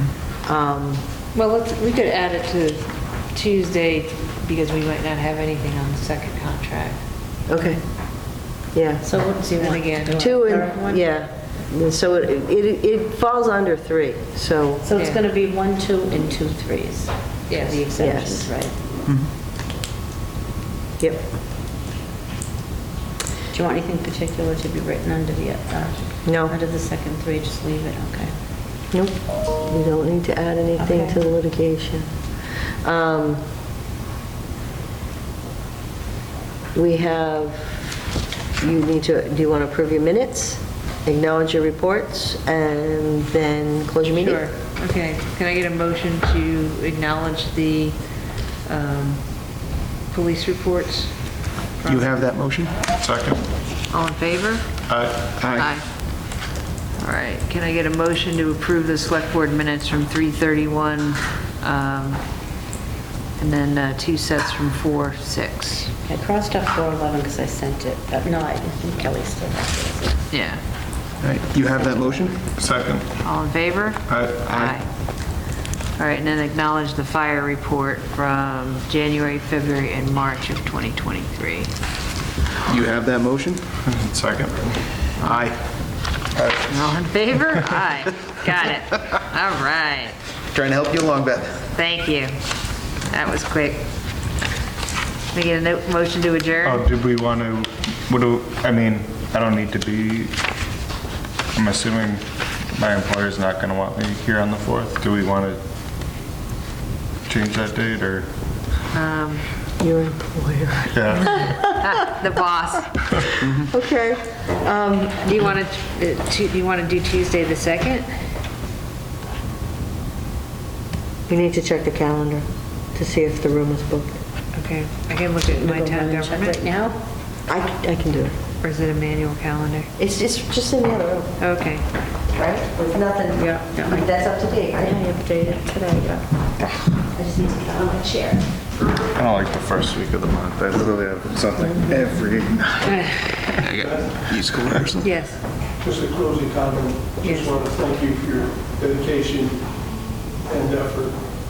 Um, Well, let's, we could add it to Tuesday because we might not have anything on the second contract. Okay, yeah. So what does he Then want? again- Do a Two third one? and, yeah, so it, it it falls under three, so, So it's Yeah. going to be one, two, and two threes? Yeah, Yes. The Yes. exemptions, right? yep. Do you want anything particular to be written under the, uh, No. Under the second three, just leave it, okay. Nope, we don't need to add anything Okay. to the litigation. Um, We have, you need to, do you want to approve your minutes, acknowledge your reports, and then close your meeting? Sure, okay. Can I get a motion to acknowledge the um, police reports? You have that motion? Second. All in favor? Aye. All right, can I get a motion to approve the select board minutes from 3:31, um, and then uh, two sets from 4:06? I crossed out 411 because I sent it, but no, I think Kelly still has it. Yeah, All right, you have that motion? Second. all in favor? Aye. All right, and then acknowledge the fire report from January, February, and March of 2023. You have that motion? Second. Aye. All in favor? Aye, got it. All right, Trying to help you along, Beth. thank you. That was quick. Can I get a no- motion to adjourn? Oh, did we want to, what do, I mean, I don't need to be, I'm assuming my employer's not going to want me here on the 4th. Do we want to change that date or? Your employer. Yeah, The boss, Okay, do you want to, do you want to do Tuesday the 2nd? we need to check the calendar to see if the room is booked. Okay, I can look at my Go town run and check Right government, now? I, c- I can do it. or is it a manual calendar? It's just, just in the other room, Okay, right? With nothing. Yeah, yeah. That's up to date, I right? updated today, yeah. I just need to get on my chair. I don't like the first week of the month. I literally have something every He's cool person. yes. Just a closing comment. Yes. Just want to thank you for your dedication and effort